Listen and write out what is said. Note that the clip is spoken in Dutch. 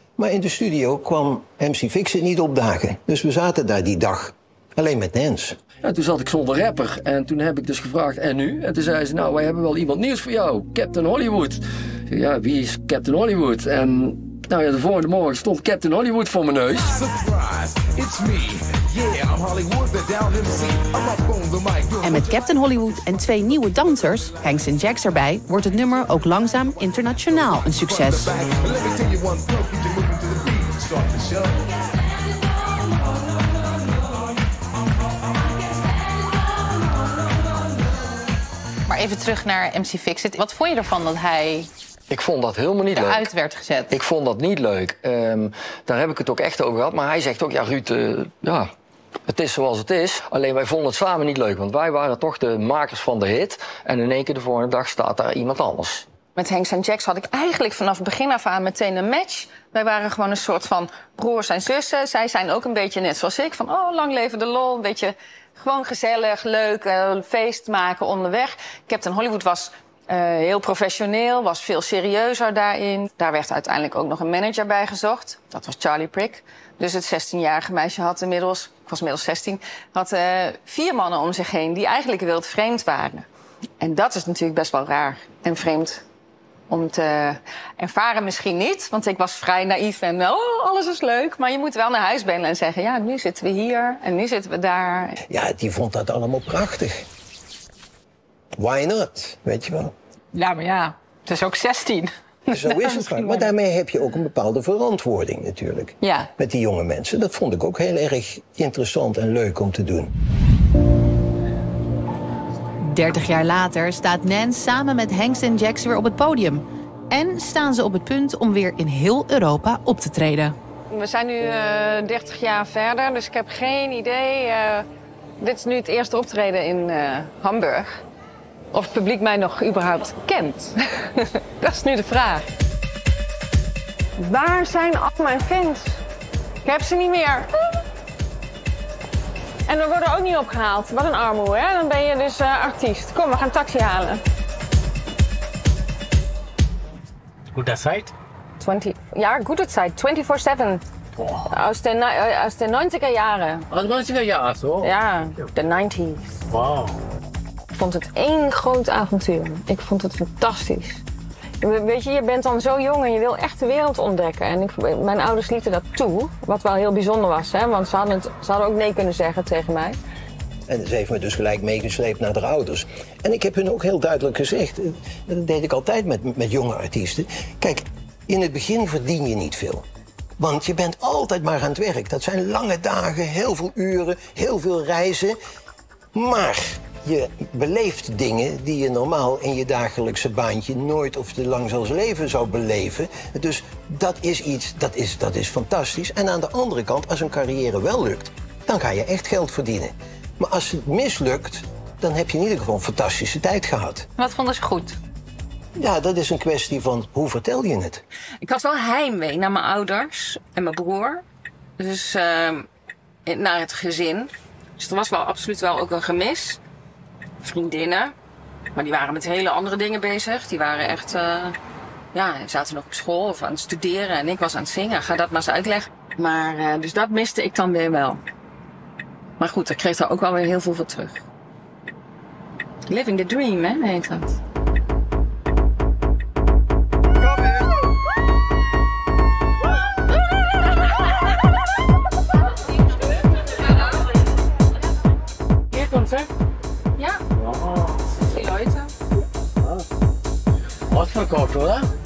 Maar in de studio kwam MC Fixit niet opdagen. Dus we zaten daar die dag alleen met Nens. En toen zat ik zonder rapper. En toen heb ik dus gevraagd, en nu? En toen zei ze, nou, wij hebben wel iemand nieuws voor jou. Captain Hollywood. Zei, ja, wie is Captain Hollywood? En nou ja, de volgende morgen stond Captain Hollywood voor mijn neus. Surprise, it's me. Yeah, I'm Hollywood, the down MC. I'm up on the mic. En met Captain Hollywood en twee nieuwe dansers, Hanks en Jax erbij, wordt het nummer ook langzaam internationaal een succes. To the show. Maar even terug naar MC Fixit. Wat vond je ervan dat hij Ik vond dat helemaal niet leuk. eruit werd gezet? Ik vond dat niet leuk. Ehm, daar heb ik het ook echt over gehad. Maar hij zegt ook, ja Ruud, eh, ja, het is zoals het is. Alleen wij vonden het samen niet leuk. Want wij waren toch de makers van de hit. En in één keer de volgende dag staat daar iemand anders. Met Hanks en Jax had ik eigenlijk vanaf begin af aan meteen een match. Wij waren gewoon een soort van broers en zussen. Zij zijn ook een beetje net zoals ik. Van, oh, lang leven de lol. Een beetje gewoon gezellig, leuk, eh, feest maken onderweg. Captain Hollywood was eh, heel professioneel, was veel serieuzer daarin. Daar werd uiteindelijk ook nog een manager bij gezocht. Dat was Charlie Prick. Dus het 16-jarige meisje had inmiddels, ik was inmiddels 16, had eh, vier mannen om zich heen die eigenlijk wild vreemd waren. En dat is natuurlijk best wel raar en vreemd om te ervaren misschien niet, want ik was vrij naïef en oh, alles is leuk. Maar je moet wel naar huis bellen en zeggen, ja, nu zitten we hier en nu zitten we daar. Ja, die vond dat allemaal prachtig. Why not? Weet je wel? Ja, maar ja. Dus ook 16. Zo is het vaak. Maar daarmee heb je ook een bepaalde verantwoording natuurlijk. Ja. Met die jonge mensen. Dat vond ik ook heel erg interessant en leuk om te doen. 30 jaar later staat Nance samen met Hanks en Jax weer op het podium. En staan ze op het punt om weer in heel Europa op te treden. We zijn nu eh 30 jaar verder, dus ik heb geen idee. eh, dit is nu het eerste optreden in eh, Hamburg. Of het publiek mij nog überhaupt kent. Dat is nu de vraag. Waar zijn al mijn fans? Ik heb ze niet meer. En we worden ook niet opgehaald. Wat een armoede, hè? Dan ben je dus eh, artiest. Kom, we gaan een taxi halen. Guter Zeit? 20, ja, gute Zeit. 24-7. Aus den, aus den 90er Jahre. Aus 90er Jahren, so? Ja, de 90s. Wow. Ik vond het één groot avontuur. Ik vond het fantastisch. We- Weet je, je bent dan zo jong en je wil echt de wereld ontdekken. En mijn ouders lieten dat toe, wat wel heel bijzonder was. Hè? Want ze hadden, ze hadden ook nee kunnen zeggen tegen mij. En ze heeft me dus gelijk meegesleept naar de ouders. En ik heb hun ook heel duidelijk gezegd, eh, dat deed ik altijd met, met jonge artiesten. Kijk, in het begin verdien je niet veel. Want je bent altijd maar aan het werk. Dat zijn lange dagen, heel veel uren, heel veel reizen. Maar je beleeft dingen die je normaal in je dagelijkse baantje nooit of te lang zelfs leven zou beleven. Dus dat is iets, dat is, dat is fantastisch. En aan de andere kant, als een carrière wel lukt, dan ga je echt geld verdienen. Maar als het mislukt, dan heb je in ieder geval een fantastische tijd gehad. Wat vonden ze goed? Ja, dat is een kwestie van hoe vertel je het? Ik had wel heimwee naar mijn ouders en mijn broer. Dus ehm, naar het gezin. Dus er was wel absoluut wel ook een gemis. Vriendinnen. Maar die waren met hele andere dingen bezig. Die waren echt, eh, ja, zaten nog op school of aan het studeren. En ik was aan het zingen. Ga dat maar eens uitleggen. Maar, eh, dus dat miste ik dan weer wel. Maar goed, ik kreeg daar ook wel weer heel veel voor terug. Living the dream, hè, heet dat. Ausverkauft, oder?